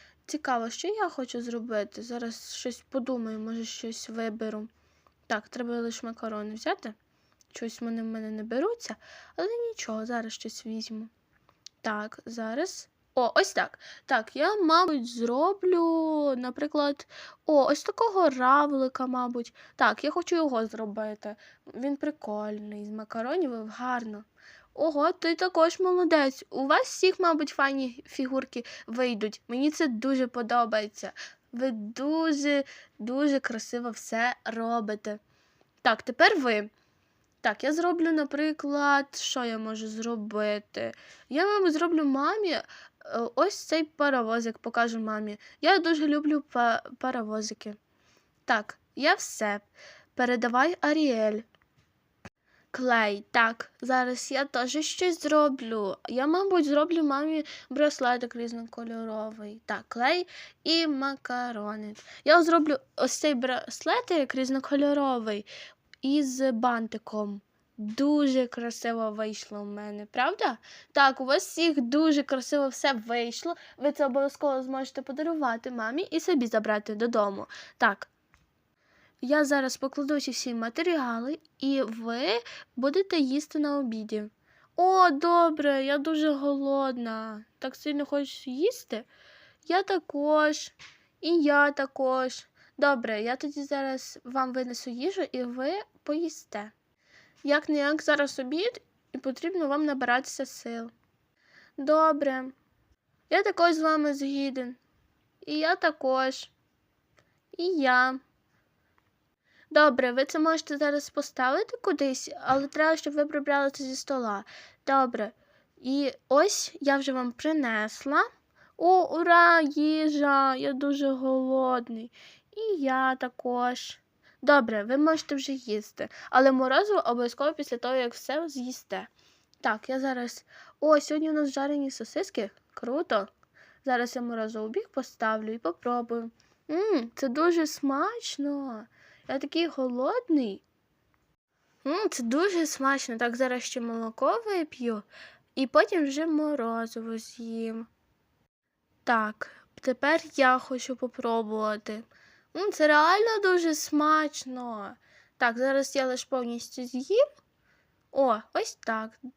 Цікаво, що я хочу зробити. Зараз щось подумаю, може щось виберу. Так, треба лише макарони взяти. Щось вони в мене не беруться, але нічого, зараз щось візьму. Так, зараз. О, ось так. Так, я, мабуть, зроблю, наприклад, о, ось такого равлика, мабуть. Так, я хочу його зробити. Він прикольний, з макаронів гарно. Ого, ти також молодець. У вас всіх, мабуть, файні фігурки вийдуть. Мені це дуже подобається. Ви дуже, дуже красиво все робите. Так, тепер ви. Так, я зроблю, наприклад, що я можу зробити? Я, мабуть, зроблю мамі е, ось цей паровозик, покажу мамі. Я дуже люблю па- паровозики. Так, я все. Передавай Аріель. Клей, так, зараз я теж щось зроблю. Я, мабуть, зроблю мамі браслетик різнокольоровий. Так, клей і макарони. Я зроблю ось цей браслетик різнокольоровий із бантиком. Дуже красиво вийшло в мене, правда? Так, у вас всіх дуже красиво все вийшло. Ви це обов'язково зможете подарувати мамі і собі забрати додому. Так. Я зараз покладу ці всі матеріали, і ви будете їсти на обіді. О, добре, я дуже голодна. Так сильно хочеш їсти? Я також. І я також. Добре, я тоді зараз вам винесу їжу і ви поїсте. Як не як зараз обід, і потрібно вам набиратися сил. Добре. Я також з вами згіден. І я також. І я. Добре, ви це можете зараз поставити кудись, але треба, щоб ви прибрали це зі стола. Добре. І ось я вже вам принесла. О, ура, їжа! Я дуже голодний. І я також. Добре, ви можете вже їсти, але морозиво обов'язково після того, як все з'їсте. Так, я зараз. О, сьогодні у нас жарені сосиски. Круто. Зараз я морозиво в бік поставлю і попробую. Мм, це дуже смачно. Я такий голодний. Мм, це дуже смачно. Так, зараз ще молоко вип'ю, і потім вже морозиво з'їм. Так, тепер я хочу попробувати. М, це реально дуже смачно. Так, зараз я лише повністю з'їм. О, ось так.